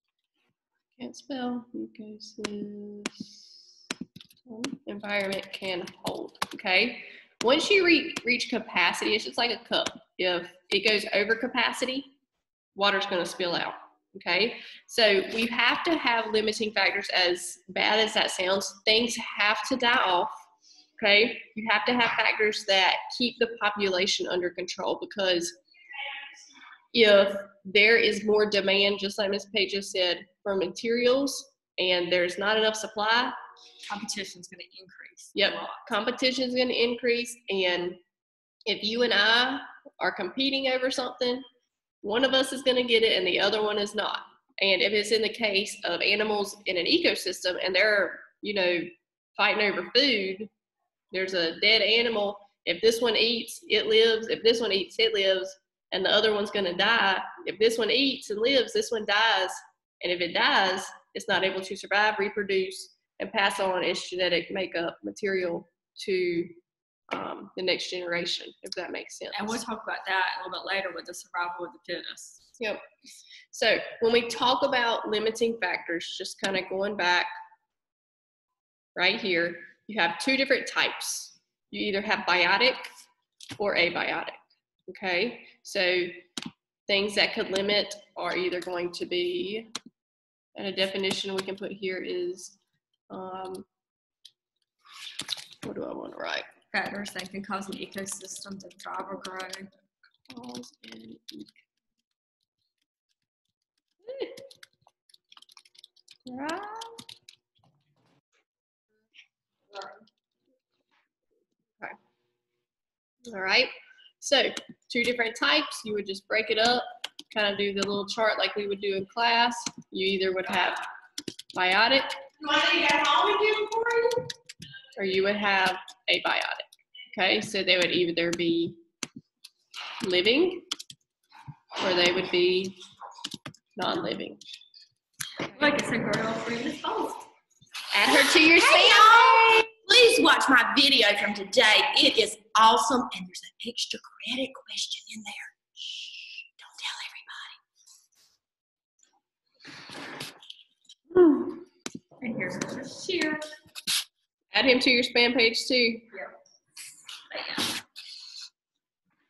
Can't spell ecosystem environment can hold. Okay. Once you re- reach capacity, it's just like a cup. If it goes over capacity, water's going to spill out. Okay. So we have to have limiting factors, as bad as that sounds. Things have to die off. Okay. You have to have factors that keep the population under control because if there is more demand, just like Ms. Page just said, for materials and there's not enough supply, Competition is going to increase. Yep. competition is going to increase and if you and i are competing over something one of us is going to get it and the other one is not and if it's in the case of animals in an ecosystem and they're you know fighting over food there's a dead animal if this one eats it lives if this one eats it lives and the other one's going to die if this one eats and lives this one dies and if it dies it's not able to survive reproduce and pass on its genetic makeup material to um, the next generation, if that makes sense. And we'll talk about that a little bit later with the survival of the fittest. Yep. So when we talk about limiting factors, just kind of going back right here, you have two different types. You either have biotic or abiotic. Okay. So things that could limit are either going to be, and a definition we can put here is, um, what do I want to write? Factors that can cause an ecosystem to thrive or grow. Cause an ec- Thrive. Okay. All right. So two different types. You would just break it up, kind of do the little chart like we would do in class. You either would have biotic or you would have abiotic. Okay, so they would either be living or they would be non-living. Like it's a girl for this phone. Add her to your Hey! Please watch my video from today. It is awesome, and there's an extra credit question in there. Shh, don't tell everybody. And here's the shear. Add him to your spam page too.